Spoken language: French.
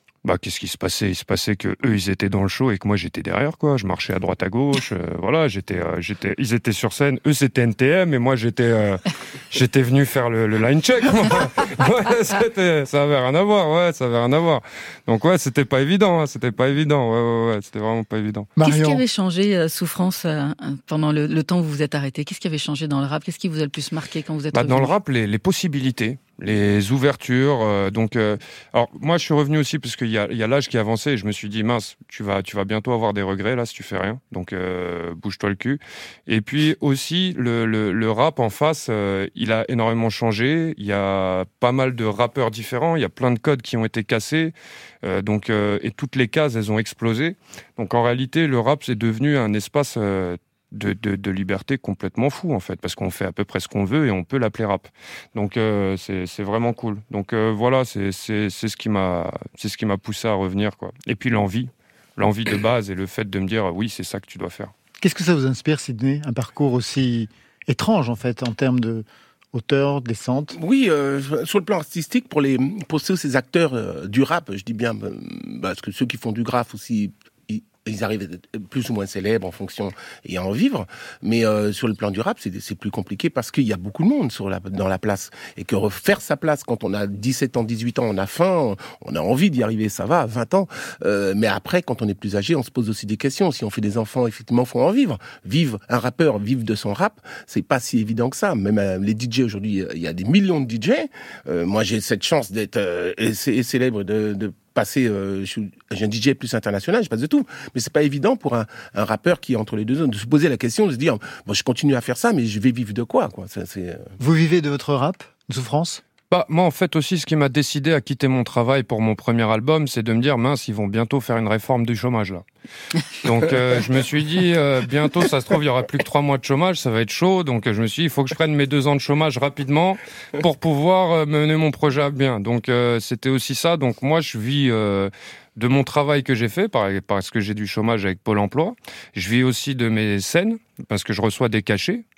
Bah, qu'est-ce qui se passait? Il se passait que eux, ils étaient dans le show et que moi, j'étais derrière, quoi. Je marchais à droite, à gauche. euh, voilà, j'étais, euh, j'étais, ils étaient sur scène. Eux, c'était NTM et moi, j'étais, euh, j'étais venu faire le, le line check. ouais, c'était, ça avait rien à voir. Ouais, ça avait rien à voir. Donc ouais, c'était pas évident. hein, c'était pas évident. Ouais, ouais, ouais, c'était vraiment pas évident. Qu'est-ce qui avait changé, euh, Souffrance, euh, pendant le, le temps où vous vous êtes arrêté Qu'est-ce qui avait changé dans le rap? Qu'est-ce qui vous a le plus marqué quand vous êtes Bah, dans le rap, les, les possibilités. Les ouvertures. euh, donc, euh, alors moi, je suis revenu aussi parce qu'il y a, a l'âge qui avançait et je me suis dit mince, tu vas, tu vas bientôt avoir des regrets là si tu fais rien. Donc, euh, bouge-toi le cul. Et puis aussi, le, le, le rap en face, euh, il a énormément changé. Il y a pas mal de rappeurs différents. Il y a plein de codes qui ont été cassés. Euh, donc, euh, et toutes les cases, elles ont explosé. Donc, en réalité, le rap c'est devenu un espace de, de, de liberté complètement fou en fait, parce qu'on fait à peu près ce qu'on veut et on peut l'appeler rap. Donc euh, c'est vraiment cool. Donc euh, voilà, c'est c'est c'est ce qui m'a c'est ce qui m'a poussé à revenir quoi. Et puis l'envie, l'envie de base et le fait de me dire oui c'est ça que tu dois faire. Qu'est-ce que ça vous inspire, Sydney? Un parcours aussi étrange, en fait, en termes de hauteur, descente? Oui, euh, sur le plan artistique, pour les ces acteurs euh, du rap, je dis bien euh, parce que ceux qui font du graphe aussi, ils, arrivent à être plus ou moins célèbres en fonction et à en vivre. Mais euh, sur le plan du rap, c'est plus compliqué parce qu'il y a beaucoup de monde sur la, dans la place et que refaire sa place quand on a 17 ans, 18 ans, on a faim, on a envie d'y arriver, ça va, 20 ans. Euh, mais après, quand on est plus âgé, on se pose aussi des questions. Si on fait des enfants, effectivement, faut en vivre. Vivre un rappeur, vivre de son rap, c'est pas si évident que ça. Même euh, les DJ aujourd'hui, il y a des millions de DJ. Euh, moi, j'ai cette chance d'être euh, célèbre de, de passer. euh, je suis- j'ai un DJ plus international, je passe de tout. Mais c'est pas évident pour un, un rappeur qui est entre les deux zones de se poser la question, de se dire, bon, je continue à faire ça, mais je vais vivre de quoi, quoi. Ça, euh, Vous vivez de votre rap de souffrance? Moi, en fait, aussi, ce qui m'a décidé à quitter mon travail pour mon premier album, c'est de me dire, mince, ils vont bientôt faire une réforme du chômage, là. Donc, euh, je me suis dit, euh, bientôt, ça se trouve, il y aura plus que trois mois de chômage, ça va être chaud. Donc, je me suis dit, il faut que je prenne mes deux ans de chômage rapidement pour pouvoir euh, mener mon projet à bien. Donc, c'était aussi ça. Donc, moi, je vis de mon travail que j'ai fait, par- parce que j'ai du chômage avec Pôle emploi. Je vis aussi de mes scènes, parce que je reçois des cachets.